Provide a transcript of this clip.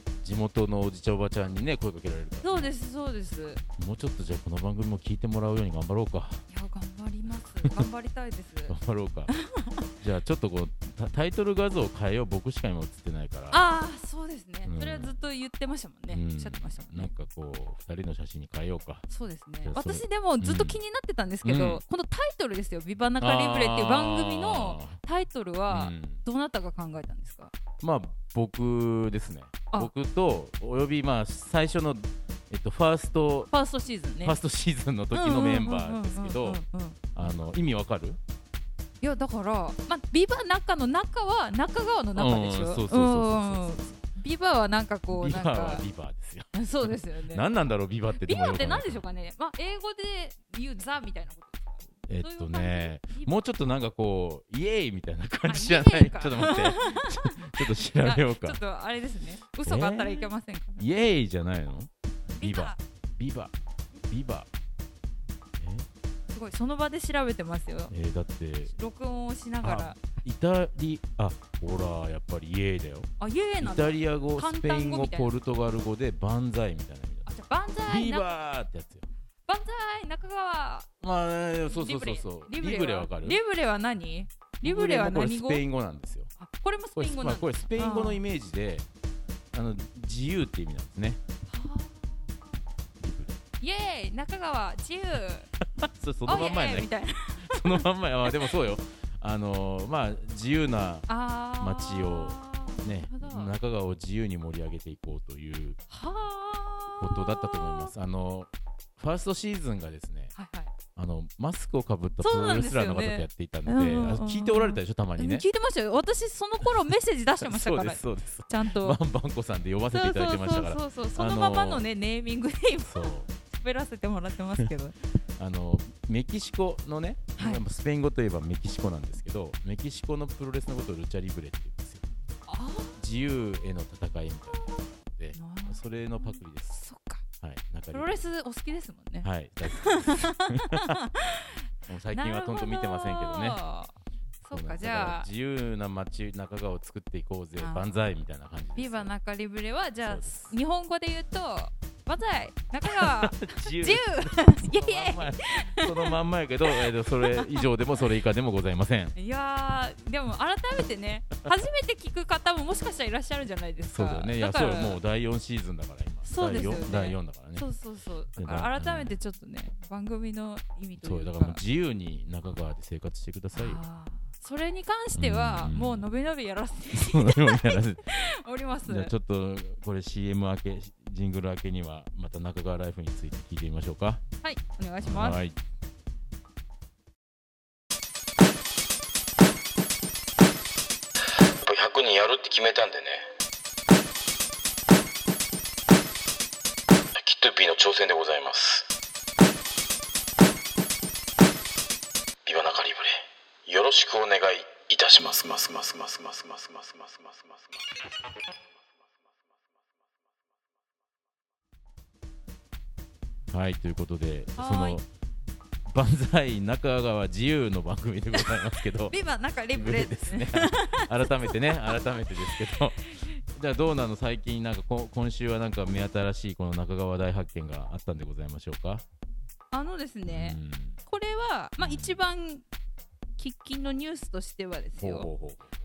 地元のおじちゃんおばちゃんにね声かけられるから、そうですそうですいやもうちょっとじゃあこの番組も聞いてもらうように頑張ろうか。頑張ります頑張りたいです 頑張ろ うか。じゃあちょっとこうタタイトル画像を変えよう。僕しか今映ってないから。ああそうですね、うんそれはずっと言ってましたもんね、うんおっしゃってましたもんなんねかこう二人の写真に変えようか。そうですじねゃあそれ私でもずっと気になってたんですけど、うんこのタイトルですよ「ビバナカリブレ」っていう番組のタイトルあーはうんどなたが考えたんですか、まあ僕ですね。あ僕とおよびまあ最初のえっとファースト、ファーストシーズンねファーストシーズンの時のメンバーですけうんうどんうん、うんうんうんあの意味わかる？いやだから、まあ、ビバ中の中は中川の中でしょ。うんそうそうそうそううんビバはなんかこうビなんバはかビバですよ。そうですよね。何なんだろうビバってビバってな何でしょうかね。まあ英語で言うザみたいなことですか。えっそういうと感じねビバもうちょっとなんかこうイエーイみたいな感じじゃあなイエーいイちょかっと待って ちょちょっと調べようあちょかっとあれですね。嘘があったらいけませんか。イエーイじゃないのビバビバビバすごいその場で調べてますよ。ええーだって録音をしながらイタリアほらやっぱりイエーイだよあイエーイなイんだ。タリア語簡スペイン単語語みたいなポルトガル語でバンザイみたいな意味あじゃあバだンザイビなバンバーってやつよザイ中川まあそうそうそうそうリブレリブレわかるリブレは何？リブレはもこれ何ス語？ペイン語なんですよあこれもスこペれイン語なんまあだこれスペイン語のイメージであの自由って意味なんですねリブレイエーイ中川自由そそそのまんまやみね。たいなそのまんまや。あ でもそうよ。あのーまあ自由なあー街をねなるほどは中川を自由に盛り上げていこうというあことだったと思います。あのファーストシーズンがですね、はいはいあのマスクをかぶったプそうロなんレでスすよラーねの方とやっていたので、うんうんうんうんあ聞いておられたでしょたまにね。聞いてましたよ私その頃メッセージ出してまし たそうかでらすそうです。ちゃんバとンバンコさんで呼ばせていただきましたから。そうそうそうそうそのままのね、ネーミングで今そう喋らせてもらってますけどあのメキシコのね、はいやっぱスペイン語といえばメキシコなんですけどメキシコのプロレスのことをルチャリブレって言うんですよあ自由への戦いみたいなのがあってーなそれのパクリです。そっかはい、中プリロレスお好きですもんね、はい、大好きで す。もう最近はとんと見てませんけどなるね。ほどそっうなんかですだじゃからあ自由な街中川を作っていこうぜあー万歳みたいな感じです。ビバ中リブレはじそうゃであす日本語で言うとバンザイ中川自由自由イエイイエイそのまんまやけ ど、えっとそれ以上でもそれ以下でもございません。いやーでも改めてね初めて聞く方ももしかしたらいらっしゃるじゃないですかそうだよね。いやかそうらよもう第四シーズンだから今。そうですよね第四だからねそ。うそうそうだだかからら改めてちょっとね、番組の意味とそいううだかからもう自由に中川で生活してくださいよ。あーそれに関しては、うんもうのびのびやらせ てそのようにやらせておりますじゃあちょっとこれ CM 明けジングル明けにはまた中川ライフについて聞いてみましょうか。はいお願いしますい。 100人やるって決めたんでねキットピーの挑戦でございますビバナカリブレよろしくお願いいたしますますますますますますますますますますはいということでそはーいの万歳中川自由の番組でございますけど ビバなんかレブ無レ理でですすねね 改めてね改めてですけどじゃあどうなの最近なんかこ今週はなんか目新しいこの中川大発見があったんでございましょうか、あのですね、うんこれは、まあ、一番喫緊のニュースとしてはですほうよほうほう